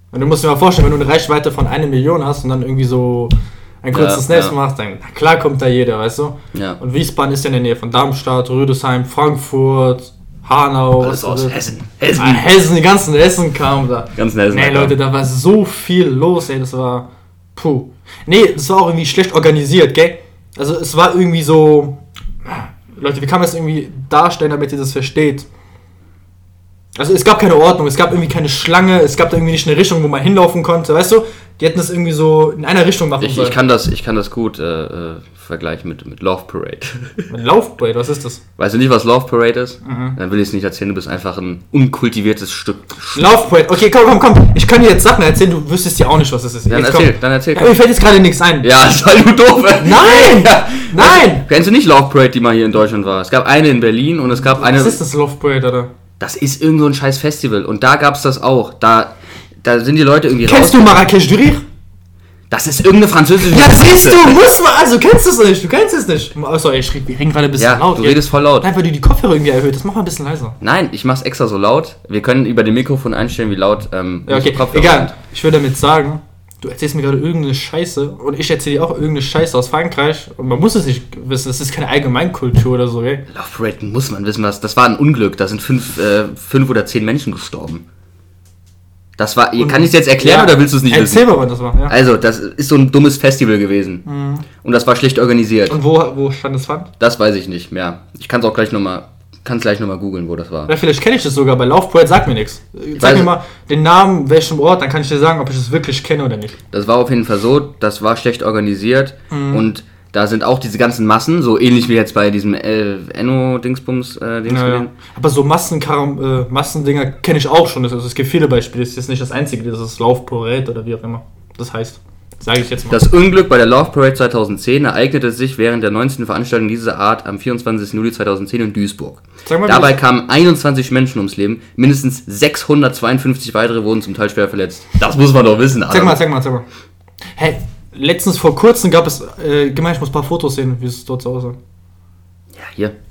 Und du musst dir mal vorstellen, wenn du eine Reichweite von einer Million hast und dann irgendwie so ein kurzes Ja, Netz ja. machst, dann na klar kommt da jeder, weißt du? Ja. Und Wiesbaden ist ja in der Nähe von Darmstadt, Rüdesheim, Frankfurt, Hanau. alles was aus weiß ich. Hessen. Ah, Hessen, die ganzen Hessen kamen da. Ganzen Hessen, Nee, Alter. Leute, da war so viel los, ey, das war. Puh. Nee, das war auch irgendwie schlecht organisiert, gell? Also, es war irgendwie so. Leute, wie kann man das irgendwie darstellen, damit ihr das versteht? Also, es gab keine Ordnung, es gab irgendwie keine Schlange, es gab da irgendwie nicht eine Richtung, wo man hinlaufen konnte, weißt du? Die hätten das irgendwie so in einer Richtung machen Ich, sollen. ich, kann das, ich kann das gut äh, äh, vergleichen mit, mit Love Parade. Ein Laufbrett, was ist das? Weißt du nicht, was Love Parade ist? Mhm. Dann will ich es nicht erzählen, du bist einfach ein unkultiviertes Stück. Sch- Laufbrett, okay, komm, komm, komm. Ich kann dir jetzt Sachen erzählen, du wüsstest ja auch nicht, was das ist. Dann Jetzt erzähl, komm. dann erzähl. Ja, mir fällt jetzt gerade nichts ein. Ja, ist halt nur doof. ey. Nein! Ja. Nein! Kennst du nicht Love Parade, die mal hier in Deutschland war? Es gab eine in Berlin und es gab eine. Was ist das Love Parade, Alter? Das ist irgend so ein scheiß Festival und da gab's das auch. Da, da sind die Leute irgendwie Kennst raus. du Marrakesch du Rire? Das ist irgendeine französische. Ja, siehst Scheiße. du, muss man, also kennst du es nicht, du kennst es nicht. Achso, ich schrieb, wir reden gerade ein bisschen Ja, laut. du gell? redest voll laut. Nein, weil du die Kopfhörer irgendwie erhöht, das mach mal ein bisschen leiser. Nein, ich mach's extra so laut. Wir können über dem Mikrofon einstellen, wie laut. Ähm, Ja, unsere okay, Kopfhörer egal. sind. Ich will damit sagen, du erzählst mir gerade irgendeine Scheiße und ich erzähle dir auch irgendeine Scheiße aus Frankreich und man muss es nicht wissen, das ist keine Allgemeinkultur oder so, gell? Love Parade muss man wissen, was. Das war ein Unglück. Da sind fünf, äh, fünf oder zehn Menschen gestorben. Das war. Kann ich jetzt erklären Ja. oder willst du es nicht wissen? Erzähl mal, wann das war, ja. Also, das ist so ein dummes Festival gewesen. Und das war schlecht organisiert. Mhm. Und wo, wo stand das fand? Das weiß ich nicht mehr. Ich kann es auch gleich nochmal kann's gleich noch mal googeln, wo das war. Ja, vielleicht kenne ich das sogar, bei Laufprojekt sag mir nichts. Sag weiß- mir mal den Namen, welchem Ort, dann kann ich dir sagen, ob ich das wirklich kenne oder nicht. Mhm. Das war auf jeden Fall so, das war schlecht organisiert und Da sind auch diese ganzen Massen, so ähnlich wie jetzt bei diesem äh, Enno-Dingsbums. Äh, Dings Ja, ja. gewesen. Aber so Massenkarren, äh, Massendinger kenne ich auch schon. Also es gibt viele Beispiele. Das ist jetzt nicht das einzige, das ist Laufporät oder wie auch immer. Das heißt, sage ich jetzt mal. Das Unglück bei der Love Parade 2010 ereignete sich während der 19. Veranstaltung dieser Art am 24. Juli 2010 in Duisburg. Sag mal, Dabei kamen 21 Menschen ums Leben, mindestens 652 weitere wurden zum Teil schwer verletzt. Das muss man doch wissen, Alter. Zeig mal, zeig mal, zeig mal. Hey, letztens vor kurzem gab es, äh, gemein, ich muss ein paar Fotos sehen, wie es dort so aussah. Ja, hier.